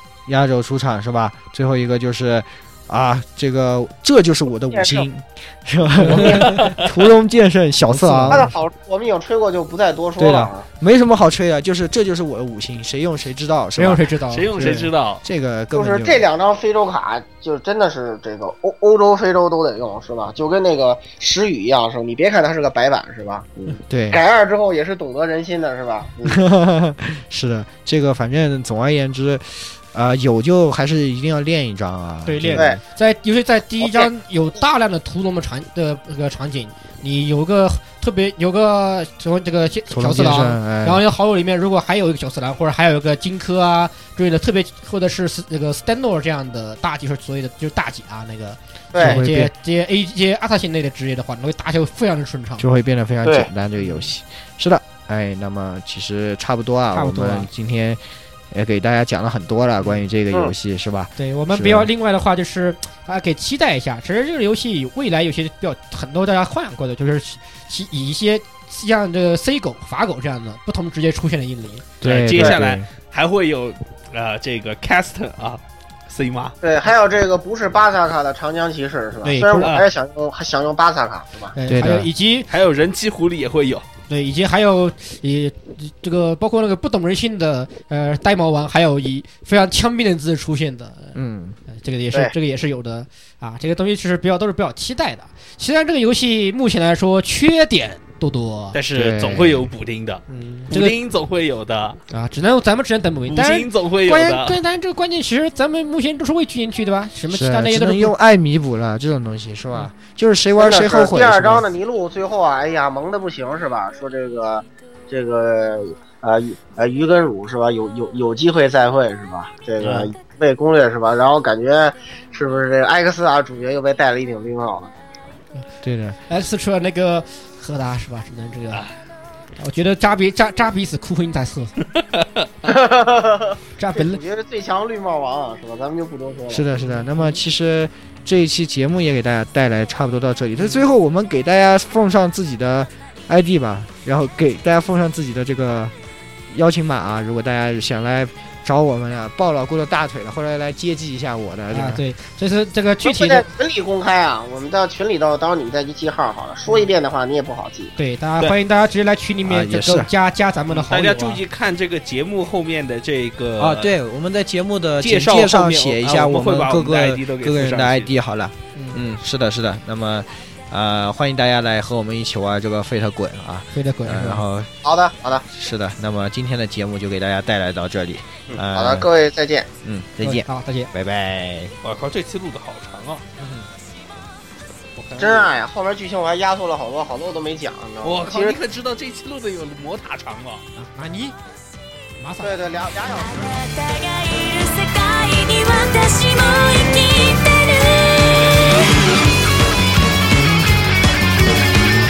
压轴出场是吧？最后一个就是啊，这个这就是我的五星，是吧？ 屠龙剑圣小次他的 郎，好处我们已经吹过，就不再多说了啊。没什么好吹的，就是这就是我的五星，谁用谁知道，是谁用吧？谁知道？谁用谁知道？这个根就本是这两张非洲卡，就真的是这个欧欧洲、非洲都得用，是吧？就跟那个石宇一样，是吧？你别看它是个白板，是吧？嗯，对， 改二之后也是懂得人心的，是吧？嗯是的，这个反正总而言之，啊，有就还是一定要练一张啊，对这练个对在尤其在第一章有大量的屠龙的场的那个场景，你有个特别有个什么这个小屠小龙次剑郎，圣，哎然后有好友里面如果还有一个小次郎，或者还有一个荆轲啊之类的，特别或者是斯那个 Stanor 这样的大技术，所谓的就是大姐啊，那个就对会这变些这些 A 这些阿萨辛类的职业的话，你会打起来会非常的顺畅。就会变得非常对简单。这个游戏是的，哎，那么其实差不多啊，差不多我啊嗯们今天也给大家讲了很多了，关于这个游戏、是吧？对我们是比较另外的话就是啊，给期待一下。其实这个游戏未来有些比较很多大家幻想过的，就是其以一些像这个 C 狗、法狗这样的不同职业出现的英灵。对对，接下对来还会有呃这个 cast 啊，C 妈对，还有这个不是巴萨卡的长江骑士，是吧？对虽然不我是还是想用还想用巴萨卡，是吧？呃对的还有以及还有人机狐狸也会有，对，以及还有以这个包括那个不懂人性的呃呆毛王，还有以非常枪毙的字出现的，嗯，呃这个也是对这个也是有的啊。这个东西其实比较都是比较期待的。虽然这个游戏目前来说缺点多多，但是对总会有补丁的，嗯，补这个丁总会有的，啊，只能咱们只能等补补丁。但是丁总会有关键的。对，但是这个关键其实咱们目前都是未去进去对吧？什么是其他那些只都嗯是能用爱弥补了，这种东西是吧？就是谁真玩的谁是后悔。第二是吧章的麋鹿最后啊，哎呀，萌的不行是吧？说这个这个呃鱼呃鱼跟乳是吧？有有有机会再会是吧？这个嗯被攻略是吧？然后感觉是不是这个 X 啊主角又被戴了一顶绿帽了？对的， X 出了那个赫达是吧？只能这个啊。我觉得扎比扎扎比死哭魂 在色，扎比主角是最强绿帽王啊是吧？咱们就不多哦说了。是的，是的。那么其实这一期节目也给大家带来差不多到这里，嗯那最后我们给大家奉上自己的 ID 吧，然后给大家奉上自己的这个邀请码啊，如果大家想来找我们啊，抱老顾的大腿了，或者来接济一下我的这个。啊，对，这是这个具体会在 的，群里公开啊，我们到群里到到时候你们再去记号好了。说一遍的话你也不好记。对大家对欢迎大家直接来群里啊面也这是个加加咱们的好大友，家啊注，意看这个节目后面的这个啊，，对，我们在节目的介绍简介后上面写一啊下我们会们把各我们的个 ID 都给各附个人上的去 ID 好了。嗯，嗯，是的，是的。那么，呃，欢迎大家来和我们一起玩这个 Fate 滚啊。飞的鬼嗯、是然吧？后好的，好的，是的，那么今天的节目就给大家带来到这里。嗯，啊好的，各位再见。嗯，再见，好，再见。啊拜拜。我靠，这期录的好长啊！真爱啊！后面剧情我还压缩了好多，好多我都没讲，你知道吗？我其靠，实你可知道这期录的有魔塔长啊？啊，你马上。对对，俩俩小时あなたがいる世界に私も生き